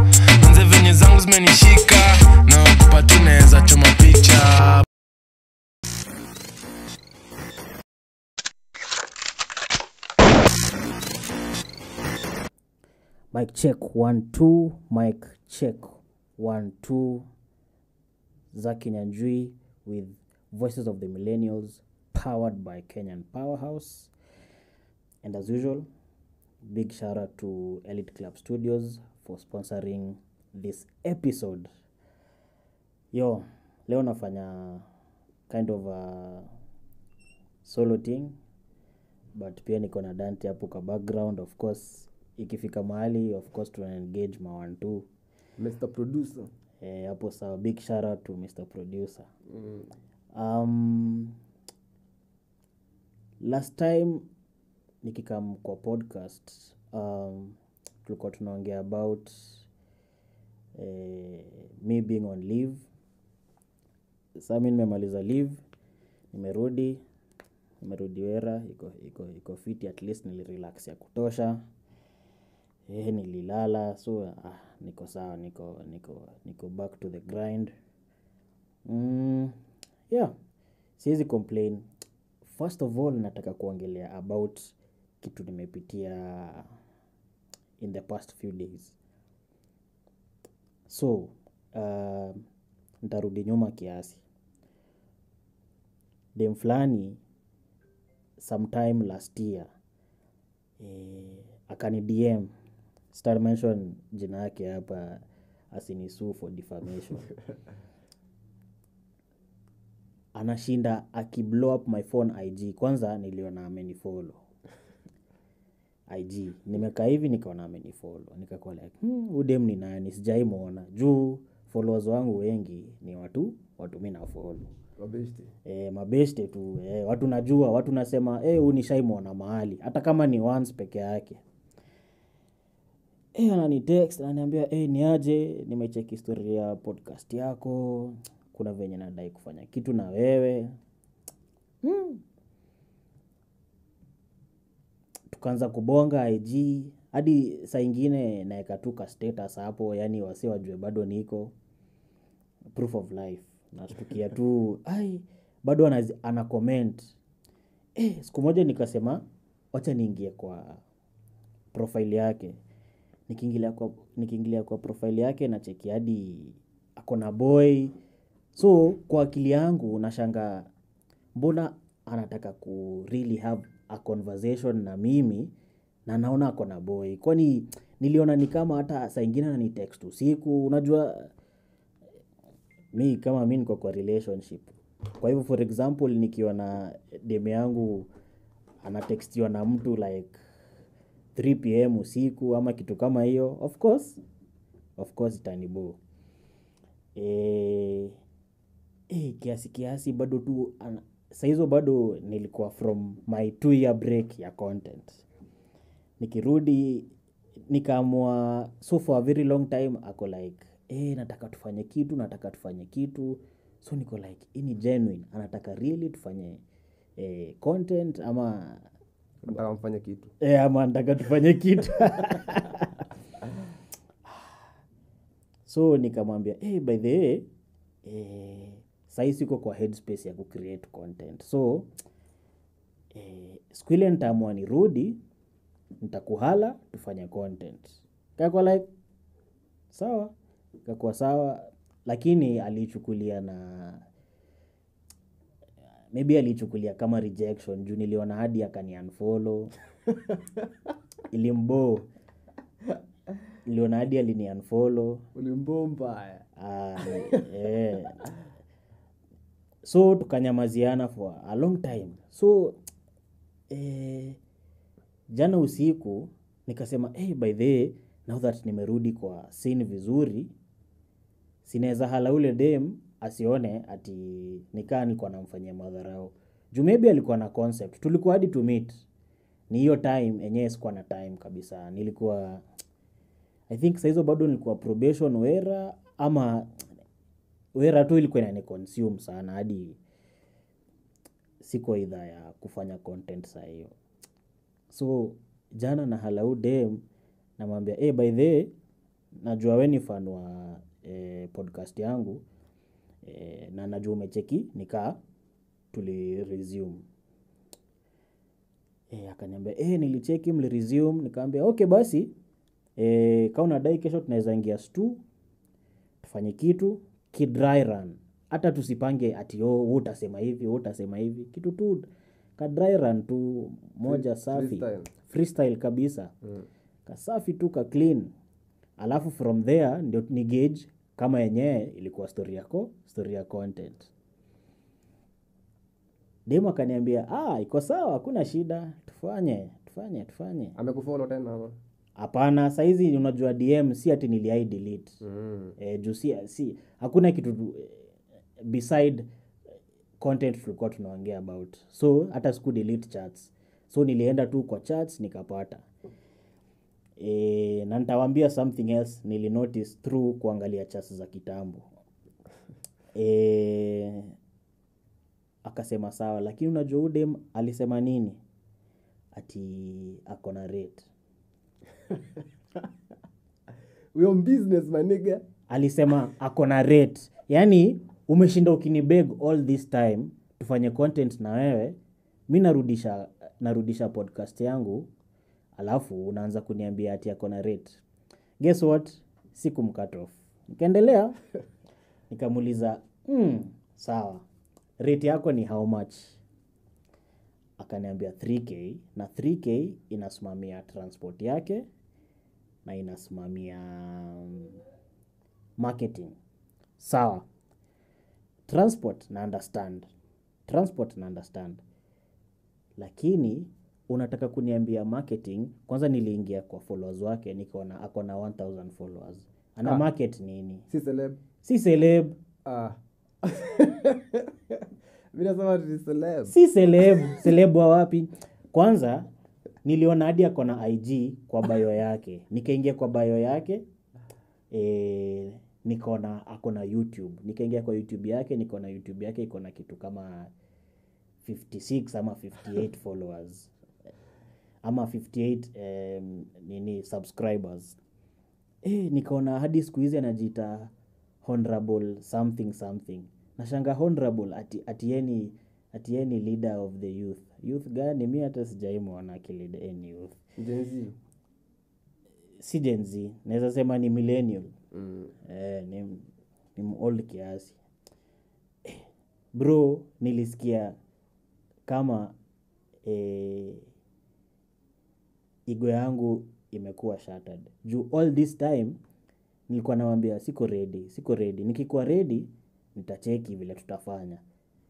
nze venye zangu zimenishika na kupatu naweza choma picha Mic check one two. Mic check one two. Zaki Nyanjui with Voices of the Millennials, powered by Kenyan Powerhouse. And as usual, big shout out to Elite Club Studios for sponsoring this episode. Yo, leo nafanya kind of a solo thing but pia niko na Dante hapo kwa background of course ikifika mahali of course tuna engage ma one two Mr. Producer. eh, hapo sawa big shout out to Mr producer um, last time nikikam kwa podcast um, tulikuwa tunaongea about eh, me being on leave. Saa mi nimemaliza leave nimerudi nimerudi wera iko, iko, iko fiti at least nilirelax ya kutosha. Eh, nililala so ah, niko sawa niko niko niko back to the grind. Mm, yeah siwezi complain. First of all nataka kuongelea about kitu nimepitia in the past few days. So uh, ntarudi nyuma kiasi. Dem fulani sometime last year eh, akani dm star mention jina yake hapa asinisuu for defamation. Anashinda akiblow up my phone ig kwanza niliona amenifollow ig nimekaa hivi nikaona amenifollow nikakuwa like hmm, udem ni nani? Sijaimwona juu followers wangu wengi ni watu watu mi nafollow mabeste e, mabeste tu e, watu najua watu nasema e, huu nishaimwona mahali. Hata kama ni once peke yake. E, anani text ananiambia e, ni aje? Nimecheki historia ya podcast yako. Kuna venye nadai kufanya kitu na wewe. Hmm. Tukaanza kubonga ig hadi saa ingine naeka tu status hapo yani wasi wajue bado niko. Proof of life. Nastukia tu ai bado ana, comment. Eh, siku moja nikasema wacha niingie kwa profile yake. Nikiingilia kwa, nikiingilia kwa profile yake na cheki hadi ako na boy. So kwa akili yangu nashanga mbona anataka ku really have a conversation na mimi na naona ako na boy. Kwani niliona ni kama hata saa ingine anani text usiku. Unajua mi kama mi niko kwa relationship. Kwa hivyo for example nikiwa na deme yangu anatextiwa na mtu like 3 pm usiku ama kitu kama hiyo of course of course itanibo e, e, kiasi kiasi bado tu sahizo bado nilikuwa from my two year break ya content. Nikirudi nikaamua so for a very long time ako like eh nataka tufanye kitu nataka tufanye kitu. So niko like hii ni genuine anataka really tufanye eh, content ama Nataka mfanye kitu. eh, ama nataka tufanye kitu. So nikamwambia hey, by the way eh, sahii siko kwa headspace ya kucreate content. So eh, siku ile nitaamua nirudi nitakuhala tufanye content. Kakwa like sawa. Kakuwa sawa lakini alichukulia na maybe alichukulia kama rejection. Juu niliona hadi akani unfollow. Ilimbo niliona hadi alini unfollow. Ulimbo mbaya. Ah, eh. So tukanyamaziana for a long time. So eh, jana usiku nikasema hey, by the way, now that nimerudi kwa sin vizuri sinaweza hala ule dem asione ati nikaa nilikuwa namfanyia madharau. Juu maybe alikuwa na concept. Tulikuwa hadi to meet. Ni hiyo time enyewe sikuwa na time kabisa. Nilikuwa i think sahizo bado nilikuwa probation wera ama wera tu ilikuwa inani consume sana hadi siko idha ya kufanya content saa hiyo. So jana na halau dem namwambia hey, by the najua we ni fan wa eh, podcast yangu eh, na najua umecheki nikaa tuli resume. Eh, akaniambia eh, nilicheki mli resume. Nikaambia okay basi eh, kaa unadai kesho tunaweza ingia stu tufanye kitu kidry run. Hata tusipange ati oh, wewe utasema hivi wewe utasema hivi. Kitu tu ka dry run tu moja Free- safi. freestyle. freestyle kabisa. Mm. kasafi tu ka clean. Alafu from there ndio ni gauge kama yenyewe ilikuwa story yako story ya content. Dem akaniambia ah, iko sawa hakuna shida. Tufanye tufanye tufanye. Amekufollow tena ama hapana saizi unajua dm si ati niliai delete. Mm. eh, juu si, si hakuna kitu tu- eh, beside eh, content tulikuwa tunaongea about. So hata siku delete chats. So nilienda tu kwa chats nikapata. E, na nitawambia something else nilinotice through kuangalia chats za kitambo. E, akasema sawa lakini unajua udem alisema nini? Ati akona rate we on business my nigga. Alisema ako na rate. Yaani umeshinda ukinibeg all this time tufanye content na wewe. Mi narudisha narudisha podcast yangu alafu unaanza kuniambia ati ako na rate. Guess what? Siku mkatof. nikaendelea. Nikamuuliza mm, sawa. Rate yako ni how much? Akaniambia 3k na 3k inasimamia transport yake na inasimamia mm, marketing. Sawa. Transport na understand. Transport na understand. Lakini unataka kuniambia marketing kwanza niliingia kwa followers wake nikaona ako na 1000 followers. Ana Ah. market nini? Si celeb. Si celeb. Ah. nasema ni celeb. Si celeb. Celeb wa wapi? Kwanza niliona hadi ako na ig kwa bayo yake. Nikaingia kwa bayo yake e, nikaona ako na youtube. Nikaingia kwa youtube yake nikaona youtube yake iko na kitu kama 56 ama 58 followers. Ama 58 um, nini subscribers. E, nikaona hadi siku hizi anajiita honorable something something. Nashanga honorable ati, atieni ati leader of the youth youth gani? Mi hata sijaimwona akilida any youth. Jenzi si Gen Z. Naweza sema ni millennial. Mm. eh, ni, ni old kiasi. Eh, bro nilisikia kama eh, igo yangu imekuwa shattered. Juu all this time nilikuwa nawambia siko ready siko ready. Nikikuwa ready nitacheki vile tutafanya.